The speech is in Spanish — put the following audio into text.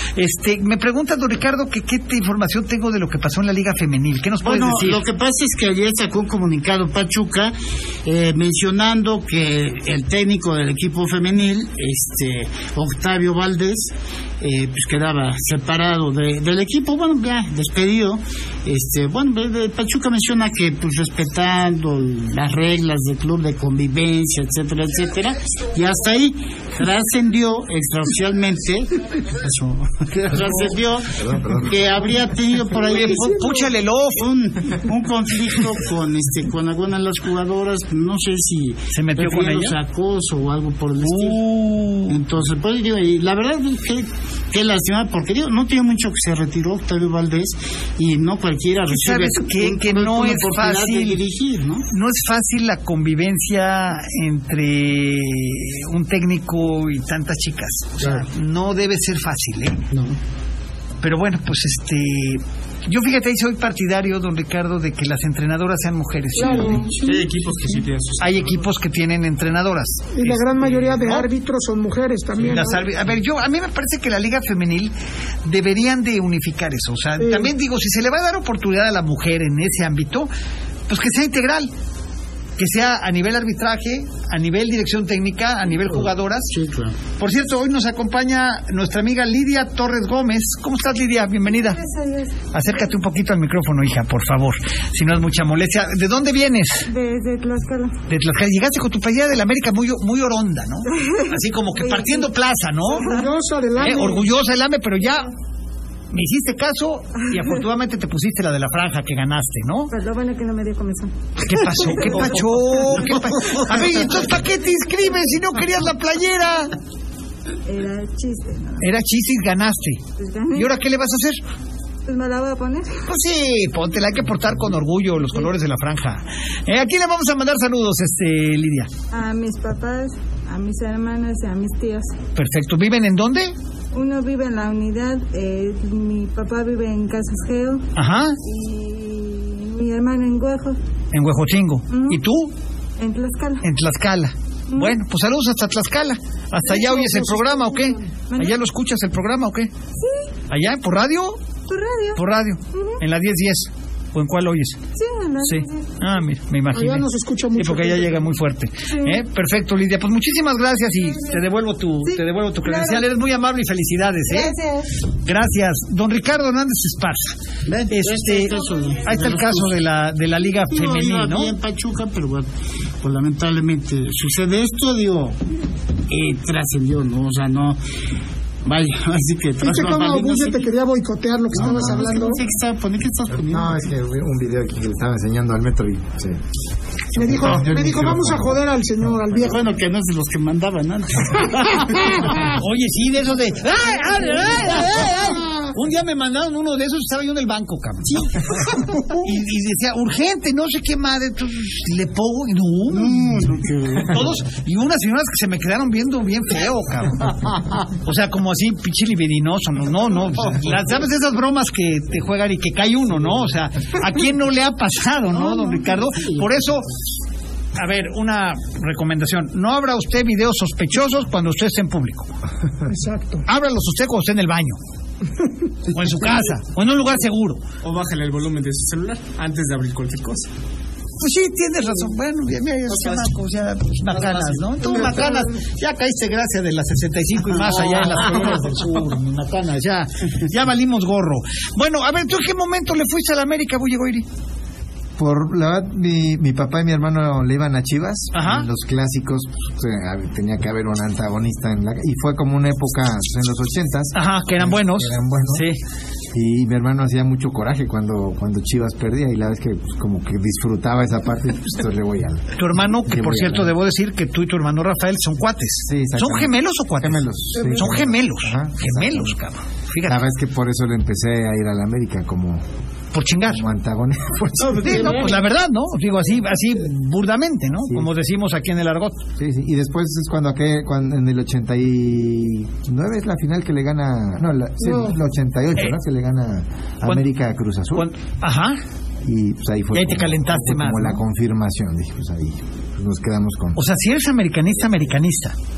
Este, me pregunta don Ricardo que qué te- información tengo de lo que pasó en la liga femenil. ¿Qué nos puedes Bueno, decir? lo que pasa es que ayer sacó un comunicado Pachuca eh, mencionando que el técnico del equipo femenil, este Octavio Valdés, eh, pues quedaba separado de- del equipo, bueno, ya despedido. Este, bueno, de- de- Pachuca menciona que pues respetando las reglas del club de convivencia, etcétera, etcétera, y hasta ahí trascendió extraoficialmente, ¿qué pasó? trascendió que habría tenido por ahí Pú- Púchale el ojo. un, un conflicto con este con alguna de las jugadoras no sé si ¿Se metió con refiere ella? Uh. a los acoso o algo por el estilo entonces pues digo y la verdad es que qué lástima porque digo no tiene mucho que se retiró Octavio Valdés y no cualquiera recibe sabes que- un- que no una es oportunidad fácil. de dirigir no No es fácil la convivencia entre un técnico y tantas chicas. O sea, no debe ser fácil, ¿eh? no Pero bueno, pues este. Yo fíjate, ahí soy partidario, don Ricardo, de que las entrenadoras sean mujeres. Claro, sí. Hay equipos que sí tienen sus. Hay equipos que tienen entrenadoras. Y este, la gran mayoría de árbitros son mujeres también. Las ¿no? arbi- a ver, yo a mí me parece que la liga femenil deberían de unificar eso. O sea, Sí. también digo, si se le va a dar oportunidad a la mujer en ese ámbito, pues que sea integral, que sea a nivel arbitraje, a nivel dirección técnica, a nivel jugadoras. Sí, claro. Por cierto, hoy nos acompaña nuestra amiga Lidia Torres Gómez. ¿Cómo estás, Lidia? Bienvenida. Gracias a Dios. Acércate un poquito al micrófono, hija, por favor, si no es mucha molestia. ¿De dónde vienes? Desde Tlaxcala. De Tlaxcala. Llegaste con tu playera del América muy, muy oronda, ¿no? Así como que partiendo plaza, ¿no? Orgullosa del Eh, AME. orgullosa el AME, pero ya me hiciste caso y afortunadamente te pusiste la de la franja que ganaste, ¿no? Pues lo bueno que no me dio comezón. ¿Qué pasó? ¿Qué pasó? ¿Qué pasó? A ver, entonces, ¿para qué te inscribes si no querías la playera? Era chiste. ¿no? Era chiste y ganaste. Pues gané. ¿Y ahora qué le vas a hacer? Pues me la voy a poner. Pues sí, póntela, hay que portar con orgullo los colores de la franja. Eh, aquí le vamos a mandar saludos, este Lidia. A mis papás, a mis hermanos y a mis tíos. Perfecto. ¿Viven en dónde? Uno vive en la unidad, eh, mi papá vive en Casasgeo Ajá, y mi hermano en Guajo, en Huejotzingo. Ujú. ¿Y tú? en Tlaxcala. En Tlaxcala. Bueno, pues saludos hasta Tlaxcala. ¿Hasta allá oyes el programa o qué? ¿Mande? ¿Allá lo escuchas el programa o qué? Sí, ¿Allá? ¿Por radio? tu radio. Por radio. Ujú. ¿En la 1010? ¿O en cuál oyes? Sí, en la Sí. Ah, mira, me imagino. Allá nos escucha mucho. Sí, porque allá llega muy fuerte. ¿Eh? Perfecto, Lidia. Pues muchísimas gracias y te devuelvo tu, Sí, te devuelvo tu claro. credencial. Eres muy amable y felicidades. ¿eh? Gracias. Gracias. Don Ricardo Hernández Esparza. Este, ahí está el caso de la, de la Liga Femenil, no, ¿no? aquí en Pachuca, pero bueno, pues lamentablemente sucede esto, digo, eh, trascendió, ¿no? O sea, no. Vaya, así que tras Viste cómo bambalinas, Orgullo sí. te quería boicotear lo que estabas Ah, No, hablando. ¿Qué está- ¿Por qué estás poniendo? No, es que vi un video aquí que le estaba enseñando al metro y sí. Me dijo, No, yo me ni dijo, quiero vamos a joder al señor, al viejo. Bueno, que no es de los que mandaban antes. Oye, sí, de esos de. ¡Ay, ay, ay, ay, ay! Un día me mandaron uno de esos, estaba yo en el banco, cabrón. Y, y decía, urgente, no sé qué madre. entonces, Le pongo y no. Todos, y unas señoras que se me quedaron viendo bien feo, cabrón. O sea, como así, pinche libidinoso, no, no, no. Las, ¿Sabes esas bromas que te juegan y que cae uno, no? O sea, ¿a quién no le ha pasado, no, don Ricardo? Por eso, a ver, una recomendación. No abra usted videos sospechosos cuando usted esté en público. Exacto. Ábralos usted cuando esté en el baño. O en su casa, o en un lugar seguro. O bájale el volumen de su celular antes de abrir cualquier cosa. Pues sí, tienes razón. Bueno, ya mira, ya se llama, pues, ya, pues, macanas, ¿no? Tú macanas, ya caíste gracias de las 65 y más allá en las colonias del sur, mi macanas, ya, ya valimos gorro. Bueno, a ver, ¿tú en qué momento le fuiste a la América, Bullegoiri? Por la verdad, mi, mi papá y mi hermano le iban a Chivas. Ajá. En Los clásicos, pues, eh, hab- tenía que haber un antagonista. En la, y fue como una época pues, en los ochentas. Ajá, que eran buenos. Eran buenos. Sí. Y mi hermano hacía mucho coraje cuando, cuando Chivas perdía. Y la vez que pues, como que disfrutaba esa parte, pues entonces le voy a... Tu hermano, que Qué por buena. cierto, debo decir que tú y tu hermano Rafael son cuates. Sí, exactamente. ¿Son gemelos o cuates? Gemelos, sí. Son gemelos. Ajá, gemelos, cabrón. La Fíjate, verdad es que por eso le empecé a ir a la América como, por chingar. como antagonista. Sí, no, pues la verdad, ¿no? Digo así, así burdamente, ¿no? Sí. Como decimos aquí en el argot. Sí, sí, y después es cuando, aquel, cuando en el 89 es la final que le gana, no, la, sí, No. el 88, ¿no? Que le gana Cuan- América a Cruz Azul. Cuan- Ajá. Y pues ahí fue Y ahí te calentaste fue como más, la ¿no? confirmación, dije, pues ahí pues, nos quedamos con... O sea, si eres americanista, americanista.